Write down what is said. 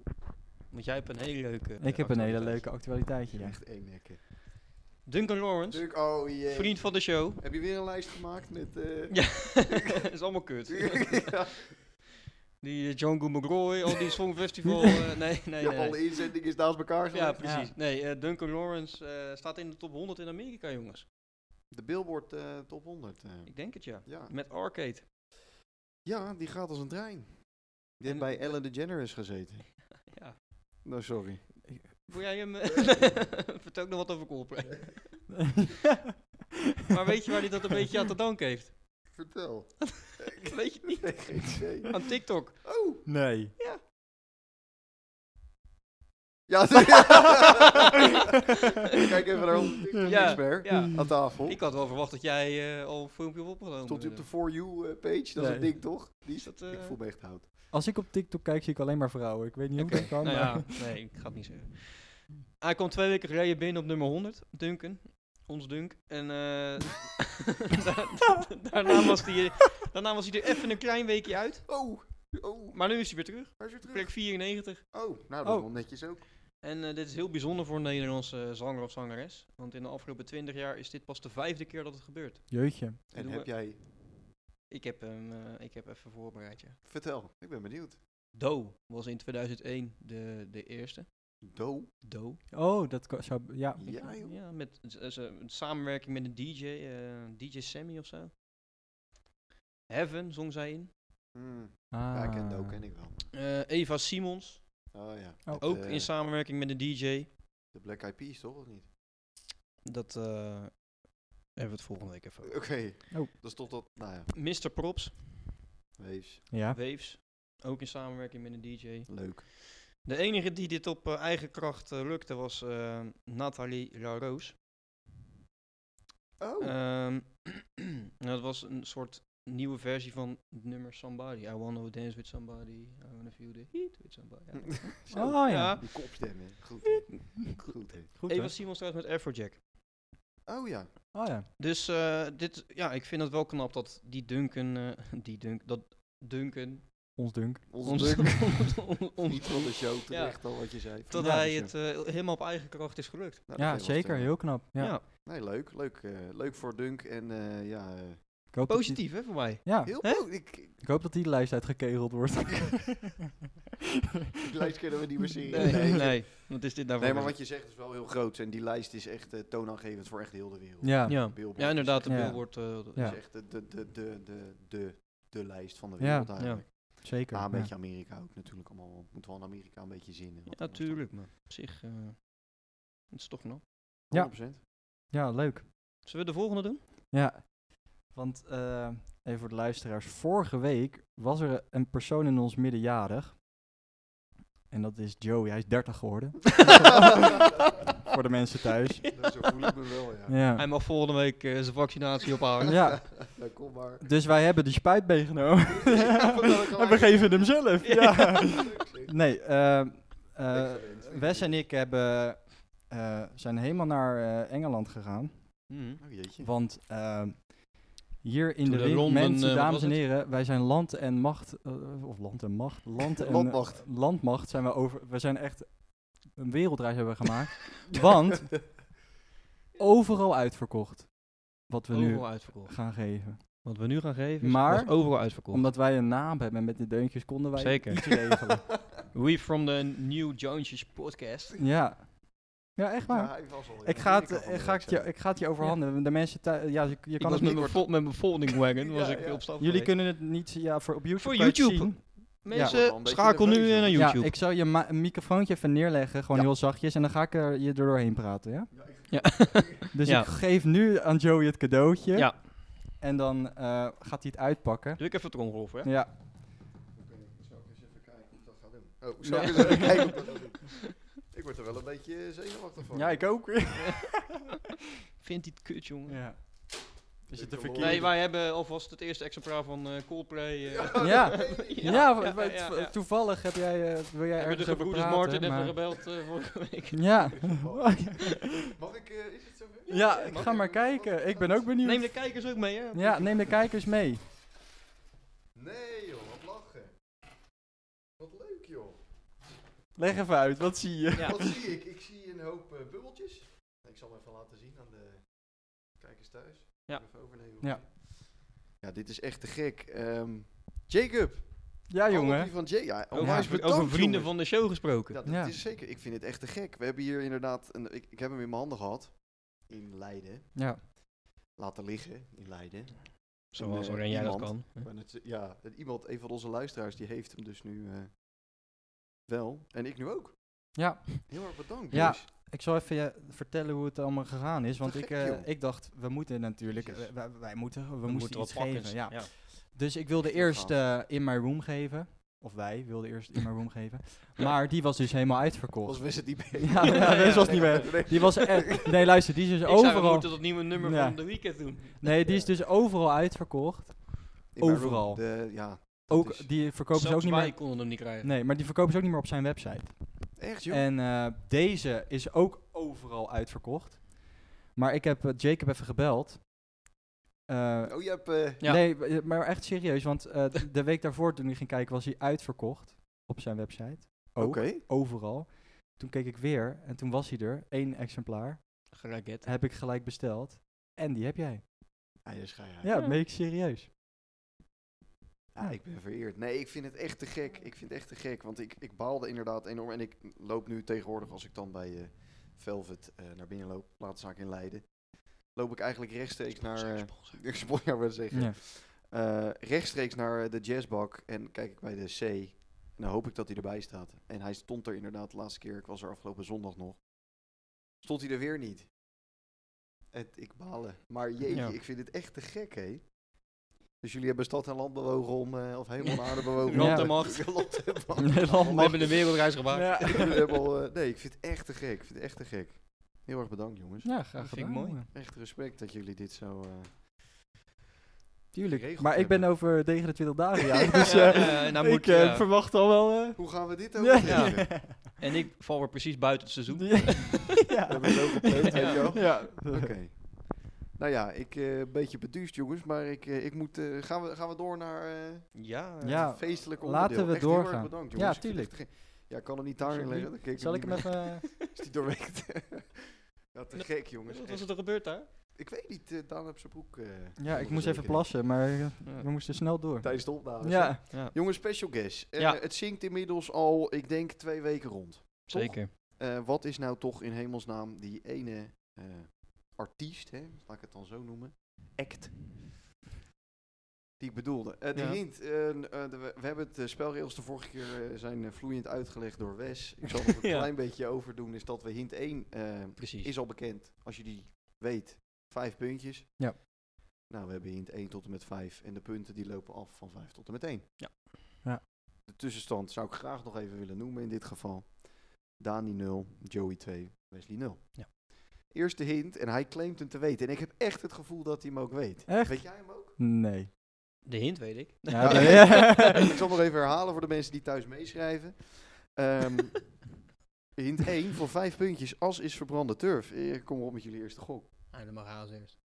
Want jij hebt een hele leuke. eh, Ik heb een hele actualiteit. leuke actualiteitje. Ja. Echt één hekken. Duncan Lawrence, Natuurlijk, oh jee. vriend van de show. Heb je weer een lijst gemaakt met... eh, Ja, is allemaal kut. ja, Die eh, Django McGroy, al die songfestival. eh, nee, nee, ja, nee. nee. alle inzendingen is naast elkaar Ja, gelegd. precies. Nee, eh, Duncan Lawrence eh, staat in de top 100 in Amerika, jongens. De Billboard eh, Top 100. eh, Ik denk het ja. ja. Met Arcade. ja, die gaat als een trein. Die heeft En- bij Ellen DeGeneres gezeten. Ja. Nou, sorry. Wil jij hem... eh, Vertel ook nog wat over Coldplay. Maar weet je waar hij dat een beetje aan te danken heeft? Vertel. Weet je het niet? Nee, geen idee. Aan TikTok. Oh! Nee. Ja, kijk even naar onze Ja, TikTok-expert ja. aan tafel. Ik had wel verwacht dat jij eh, al een filmpje op opgenomen. Stond hij op de eh, For You-page? Dat is een Nee. ding, toch? Die is dat, eh, Ik voel me echt oud. Als ik op TikTok kijk, zie ik alleen maar vrouwen. Ik weet niet hoe dat kan. nou maar- ja, nee, ik ga het niet zeggen. Hij kwam twee weken geleden binnen op nummer 100, Duncan. Ons Dunk. En eh, da- daarna, was hij, eh, daarna was hij er even een klein weekje uit. Oh, oh, Maar nu is hij weer terug, waar is je terug? plek 94. Oh, nou, dat is Oh. wel netjes ook. En eh, dit is heel bijzonder voor een Nederlandse zanger of zangeres. Want in de afgelopen 20 jaar is dit pas de vijfde keer dat het gebeurt. Jeugdje. En Doe heb maar. jij... Ik heb hem eh, ik heb even voorbereid, ja. Vertel, ik ben benieuwd. Do was in 2001 de, de eerste. Do? Do. Oh, dat ko- zou... Ja. Ah. Ja, joh. Ja, met z- z- een samenwerking met een DJ, eh, DJ Sammy of zo. Heaven zong zij in. Hmm, Ah. Ja, ik ken Do, ken ik wel. Eh, Eva Simons, Oh ja. Oh. Met, ook eh, in samenwerking met een DJ. De Black Eyed Peas, toch? Of niet? Dat eh, hebben we het volgende week even. Oké. over. Oh. Dus tot dat... Nou ja, Mr. Props, wees. Ja. Waves, ook in samenwerking met een DJ. Leuk. De enige die dit op eh, eigen kracht eh, lukte was eh, Nathalie LaRose. Oh. Ehm, dat was een soort nieuwe versie van het nummer Somebody. I wanna dance with somebody. I wanna feel the heat with somebody. I wanna- Zo, ah. Oh ja. Die kopstem, hè. Goed, hè. Goed, hè. Goed Eva hè? Simons trouwens met Afrojack. Oh ja. Oh ja. Dus eh, dit, ja, ik vind het wel knap dat die Duncan, eh, die Dunk, dat Duncan, Ons dunk. Onze druk. ons- Niet van de show, terecht al wat je zei. dat Ja, hij dus, het eh, helemaal op eigen kracht is gelukt. Nou, dat kan Ja, je wel zeker. stellen. Heel knap. Ja. Ja, Nee, leuk. Leuk, eh, leuk voor Dunk. En eh, ja, eh, Ik hoop dat die- positief hè voor mij. Ah. Ja. heel Hè? leuk. Ik, ik- Ik hoop dat die de lijst uitgekegeld wordt. die lijst kennen we niet meer zien. Nee, nee, wat is dit nou voor Nee, maar een- wat je zegt is wel heel groot. En die lijst is echt eh, toonaangevend voor echt heel de wereld. ja. ja. Billboard ja, inderdaad, de Ja. billboard. eh, dat- is Ja. echt de, de, de, de, de, de, de lijst van de Ja. wereld Ja. eigenlijk. Zeker. Maar een ja. beetje Amerika ook natuurlijk allemaal. want het Moet wel in Amerika een beetje zinnen. Ja, natuurlijk, maar op zich, eh, het is toch knap. Ja. 100%. Ja, leuk. Zullen we de volgende doen? Ja. Want, eh, even voor de luisteraars. Vorige week was er een persoon in ons middenjarig. En dat is Joey. Hij is 30 geworden. voor de mensen thuis. Nou, Zo voel ik me wel, ja. Hij Ja. mag volgende week eh, zijn vaccinatie ophalen. ja. Nou, kom maar. Dus wij hebben die spuit meegenomen. en we gelijk. geven hem zelf. Ja. Leuk, zeg. Nee, ehm, eh, Leuk gewend, leuk Wes en gewend. ik hebben, eh, zijn helemaal naar eh, Engeland gegaan. Mhm. Oh, jeetje. Want ehm, hier in Toen de de ring, Londen, eh, mensen, wat dames was en het? heren, wij zijn land en macht, eh, of land en macht, land en eh, Landmacht. landmacht zijn we over, we zijn echt een wereldreis hebben we gemaakt. want overal uitverkocht, wat we nu Overal uitverkocht. gaan geven. Wat we nu gaan geven is Maar- was overal uitverkocht. Omdat wij een naam hebben met de deuntjes, konden wij Zeker. iets regelen. We from the New Jonesjes podcast. ja. ja, echt waar. Ja, hij was al in Ik ga, het, Amerika van eh, de ga, week, ik je, zei ik ga het je overhandelen. De mensen thuis, ja, je, je Ik kan het was met niet, mijn, vo- met mijn folding wagon was Ja, ik ja. op stap jullie geweest. kunnen het niet ja, voor, op YouTube Voor kan je het YouTube. zien. Mensen, Ja. schakel nu eh, naar Ja, YouTube. Ja, ik zal je ma- een microfoontje even neerleggen, gewoon Ja. heel zachtjes, en dan ga ik er je er doorheen praten, ja? Ja. Dus Ja. ik geef nu aan Joey het cadeautje, Ja. en dan eh, gaat hij het uitpakken. Doe ik even het ongeloof, hè? Ja. Zal ik eens even kijken hoe ik dat ga doen? Oh, zal ik eens even kijken hoe ik dat ga doen? Ik word er wel een beetje zenuwachtig van. Ja, ik ook. Vindt hij het kut, jongen? ja. Is het de verloren. verkeerde? Nee, wij hebben alvast het eerste exemplaar van eh, Coldplay. eh, Ja, ja, wa- wa- to- toevallig heb jij, eh, wil jij Hebben ergens de over gebroeders praten, Martin even maar- gebeld eh, vorige week. Ja. Mag ik, eh, is het zover? ja, ik ga maar kijken. Ik ben ook benieuwd. Neem de kijkers ook mee, hè? Ja, neem de kijkers mee. Nee joh, wat lachen. Wat leuk joh. Leg even uit, wat zie je? Ja. Wat zie ik? Ik zie een hoop eh, bubbeltjes. Ik zal hem even laten zien aan de kijkers thuis. Ja. Even overnemen. Ja. Ja, dit is echt te gek. Ehm, Jacob. Ja, jongen. Die van J ja, Oh, Over, onwijs over bedankt, vrienden jongens. van de show gesproken. Ja, dat Ja. is zeker. Ik vind het echt te gek. We hebben hier inderdaad, een, ik, ik heb hem in mijn handen gehad. In Leiden. Ja. Laten liggen in Leiden. Zoals eh, alleen jij dat kan. iemand. Maar het- ja, het- iemand, een van onze luisteraars, die heeft hem dus nu eh, wel. En ik nu ook. Ja. Heel erg bedankt. Ja. boys. Ik zal even je vertellen hoe het allemaal gegaan is. Want Te ik, gek, eh, joh. ik dacht, we moeten natuurlijk. Jezus. eh, Wij, wij moeten, we, We moesten moeten iets wat pakken. geven. Ja. ja. Dus ik wilde Echt heel eerst eh, in my room geven. Of wij wilden eerst in mijn room geven. Maar die was dus helemaal uitverkocht. Was Wes het niet mee? Ja, ja, Wes was niet meer. Die was echt. Nee, luister, die is dus Ik zou, we overal. moeten dat nieuwe nummer Ja. van de weekend doen. Nee, die is dus overal uitverkocht. In mijn room. overal. De, ja, dat Ook, is- die verkopen ze ook Zelfs niet wij meer. konden hem niet krijgen. Nee, maar die verkopen ze ook niet meer op zijn website. Echt, joh? En eh, deze is ook overal uitverkocht. Maar ik heb eh, Jacob even gebeld. Eh, Oh, je hebt... eh, Ja. Nee, eh, maar echt serieus. Want eh, de week daarvoor, toen ik ging kijken, was hij uitverkocht op zijn website. Oké. Ook, overal. Toen keek ik weer en toen was hij er. Eén exemplaar. Geraket. Heb ik gelijk besteld. En die heb jij. Ah, je schijnt. Ja, meen ik serieus. Ah, ik ben vereerd. Nee, ik vind het echt te gek. Ik vind het echt te gek, want ik, ik baalde inderdaad enorm. En ik loop nu tegenwoordig, als ik dan bij eh, Velvet eh, naar binnen loop, plaatszaak in Leiden, loop ik eigenlijk rechtstreeks naar... eh, Ik spoor jou wel zeggen. Ja. Eh, rechtstreeks naar eh, de jazzbak en kijk ik bij de C. En dan hoop ik dat hij erbij staat. En hij stond er inderdaad de laatste keer, ik was er afgelopen zondag nog. Stond hij er weer niet. Het, ik balen. Maar jeetje, Ja. ik vind het echt te gek, hè? Dus jullie hebben stad en land bewogen om, eh, of helemaal naar aarde bewogen. Land en macht. Land en macht. Nee, land en We hebben een wereldreis gemaakt. Jullie hebben al, eh, nee, ik vind het echt te gek. Ik vind het echt te gek. Heel erg bedankt, jongens. Ja, graag Dat vind ik gedaan. mooi. jongen. Echt respect dat jullie dit zo... eh, Tuurlijk. Geregeld maar ik ben hebben. over 29 dagen jarig, Ja. dus Ja, eh, ja, ja, nou ik moet je, eh, ja. verwacht al wel... eh, Hoe gaan we dit ja. over? En ik val weer precies buiten het seizoen. Ja. We hebben zo gepland, weet je wel. Ja. Oké. Nou ja, ik eh, een beetje beduust, jongens, maar ik, eh, ik moet. eh, gaan, we, gaan we door naar eh, Ja. Ja. het feestelijke laten onderdeel? we Echt heel erg doorgaan. bedankt, Ja, jongens. Ik vind tuurlijk. het echt ge- Ja, ik kan hem niet daarin Zal leggen. ik- dan kijk Zal ik niet hem meer. even... eh, Is die doorweekt? ja, te gek, jongens. Wat echt. was er gebeurd daar? Ik weet niet, eh Daan heeft zijn broek. eh, Ja, ik moest even ondergezeken. plassen, maar eh, we moesten snel door. Tijdens de opname. Ja. Ja. Jongens, special guest. Eh, Ja. Het zingt inmiddels al, ik denk, twee weken rond. Toch? Zeker. Eh, wat is nou toch in hemelsnaam die ene eh, artiest, hè, laat ik het dan zo noemen, act, die ik bedoelde. Eh, de Ja. hint, eh, n- eh, de- we we hebben het eh, spelregels de vorige keer eh, zijn eh, vloeiend uitgelegd door Wes. Ik zal nog een Ja. klein beetje overdoen, is dat we hint 1 eh, Precies. is al bekend. Als je die weet, vijf puntjes. Ja. Nou, we hebben hint 1 tot en met 5 en de punten die lopen af van 5 tot en met 1. Ja. Ja. De tussenstand zou ik graag nog even willen noemen in dit geval. Dani 0, Joey 2, Wesley 0. Ja. Eerste hint en hij claimt hem te weten. En ik heb echt het gevoel dat hij hem ook weet. Echt? Weet jij hem ook? Nee. De hint weet ik. Ja, Ja, nee. ik zal nog even herhalen voor de mensen die thuis meeschrijven. Ehm, hint 1 voor 5 puntjes. As is verbrande turf. Eh, Kom op met jullie eerste gok. Ah, dan mag Haas eerst.